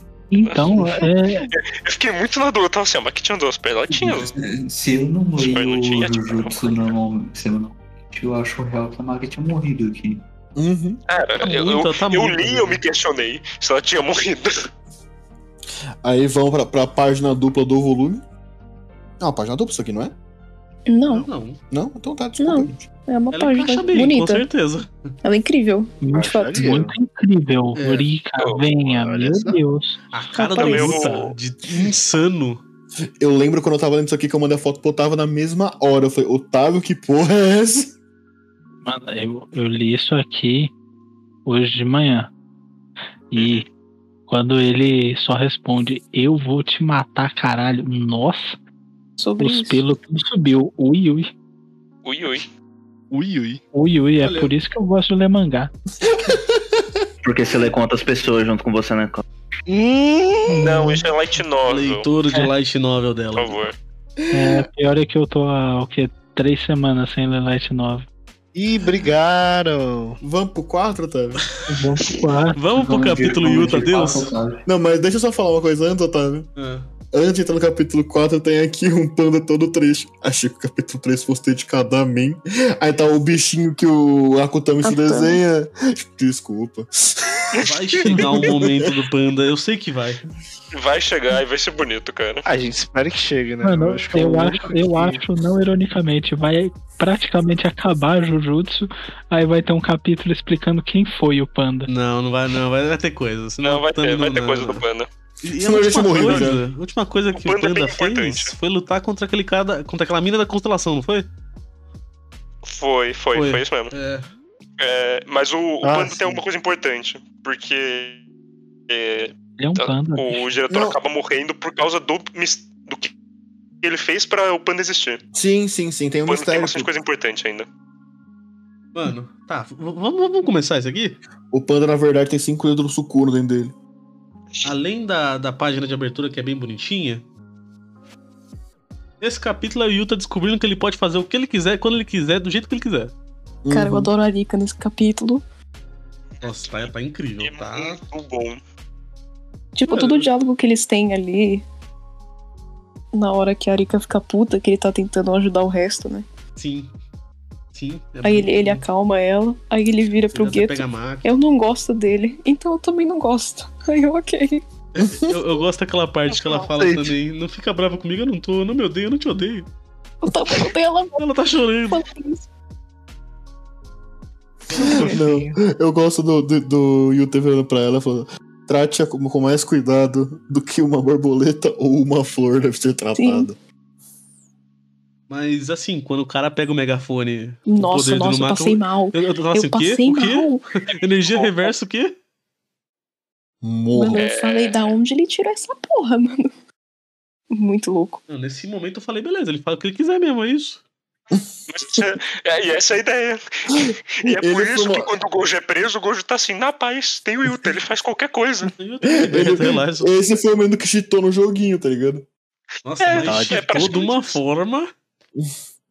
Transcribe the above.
Então, é, Eu fiquei muito na dúvida, eu tava assim, a Mac tinha duas pernas, ela tinha. as- É, Se eu não Mas leio não tinha, o tipo, Jujutsu normalmente, semanalmente, eu acho real que a Maga tinha morrido aqui. Uhum. Cara, Tá eu, muito, eu, tá eu muito, li e eu me questionei se ela tinha morrido. Aí vão pra, pra página dupla do volume. Não, página dupla isso aqui, não é? Não, Não, Não? Então tá, desculpa. Não. gente. é uma ela encaixa página bem, com bonita. certeza. Ela é incrível. De fato. Acharia. muito incrível. É. Rica, Eu- venha, olha meu só. Deus. A cara da Também eu Yuta, vou- de insano. Eu lembro quando eu tava lendo isso aqui que eu mandei a foto pro Otávio na mesma hora. Eu falei, Otávio, que porra é essa? Mano, eu, eu li isso aqui hoje de manhã. E quando ele só responde, eu vou te matar, caralho. Nossa, Sobre os isso. pelos tudo subiu. Ui, ui. Ui, ui. Ui, ui. Ui, ui, é Olha. por isso que eu gosto de ler mangá. Porque você lê com outras pessoas junto com você né? na cola. Não, isso é light novel. Leitura de É. light novel Por dela. favor. É, pior é que eu tô há o quê? Três semanas sem ler Light 9. Ih, brigaram. Vamos pro quarto, Otávio? Vamos pro quarto. Vamos pro capítulo Yuta, Deus. Ah, Não, mas deixa eu só falar uma coisa antes, Otávio. Antes de entrar no capítulo 4, tem aqui um panda todo trecho. Achei que o capítulo 3 fosse dedicado a mim. Aí tá o bichinho que o Akutami se Akutami. desenha. Desculpa. Vai chegar o momento do panda, eu sei que vai. Vai chegar e vai ser bonito, cara. A gente espera que chegue, né? Mano, eu acho acho, que é eu um- acho, não ironicamente, vai praticamente acabar Jujutsu, aí vai ter um capítulo explicando quem foi o panda. Não, não vai, não, vai, vai ter coisa. senão tá Não, vai também ter, vai não- ter não, coisa não. do Panda. E a Senão eu já última, tinha morrido, coisa, né? a última coisa que o Panda Panda, é bem fez importante. foi lutar contra aquele cara, da- contra aquela mina da constelação, não foi? Foi, foi, Foi. foi, isso mesmo. É. É, mas o, o Ah, Panda sim. tem uma coisa importante, porque é, Ele é um Tá. panda. o diretor Não. acaba morrendo por causa do, mis- do que ele fez pra o Panda existir. Sim, sim, sim. Tem um O Panda tem mistério. bastante coisa importante ainda. Mano, tá, v- vamos, vamos começar isso aqui? O panda, na verdade, tem cinco dedos do Sukuna dentro dele. Ah, Além da, da página de abertura que é bem bonitinha, Nesse capítulo é o Yuta descobrindo que ele pode fazer o que ele quiser, quando ele quiser, do jeito que ele quiser. Hum, Cara, eu adoro a Arika nesse capítulo. Nossa, tá, tá incrível, É tá? muito bom. Tipo, É. todo o diálogo que eles têm ali. Na hora que a Arika fica puta, que ele tá tentando ajudar o resto, né? Sim. Sim. é Aí muito ele, ele bom. acalma ela, aí ele vira pro Ele até gueto. pega a máquina. Eu não gosto dele, então eu também não gosto. Aí eu, ok. Eu, eu gosto daquela parte que ela fala Gente. também. Não fica brava comigo, eu não tô. eu Não me odeio, eu não te odeio. Eu também não tenho ela Ela tá chorando. falando isso. Não, é eu gosto do, do, do Yuta virando pra ela e falando. Trate-a com, com mais cuidado do que uma borboleta ou uma flor deve ser tratada. Mas assim, quando o cara pega o megafone. Nossa, poder do nossa, eu Numata- passei mal. Eu, eu tava assim, eu o quê? passei o quê? mal. Energia reversa, o quê? Morra. Mano, eu falei, da onde ele tirou essa porra, mano? Muito louco. Não, nesse momento eu falei, beleza, ele fala o que ele quiser mesmo, é isso. Mas isso é- é, e essa é a ideia. E é Ele por isso falou- que quando o Gojo é preso, o Gojo tá assim, na paz, tem o Yuta, ele faz qualquer coisa. Eu tô liberto, relaxa. É, Esse foi o menino que cheatou no joguinho, tá ligado? Nossa, É, mas é ficou de praticamente uma isso. forma.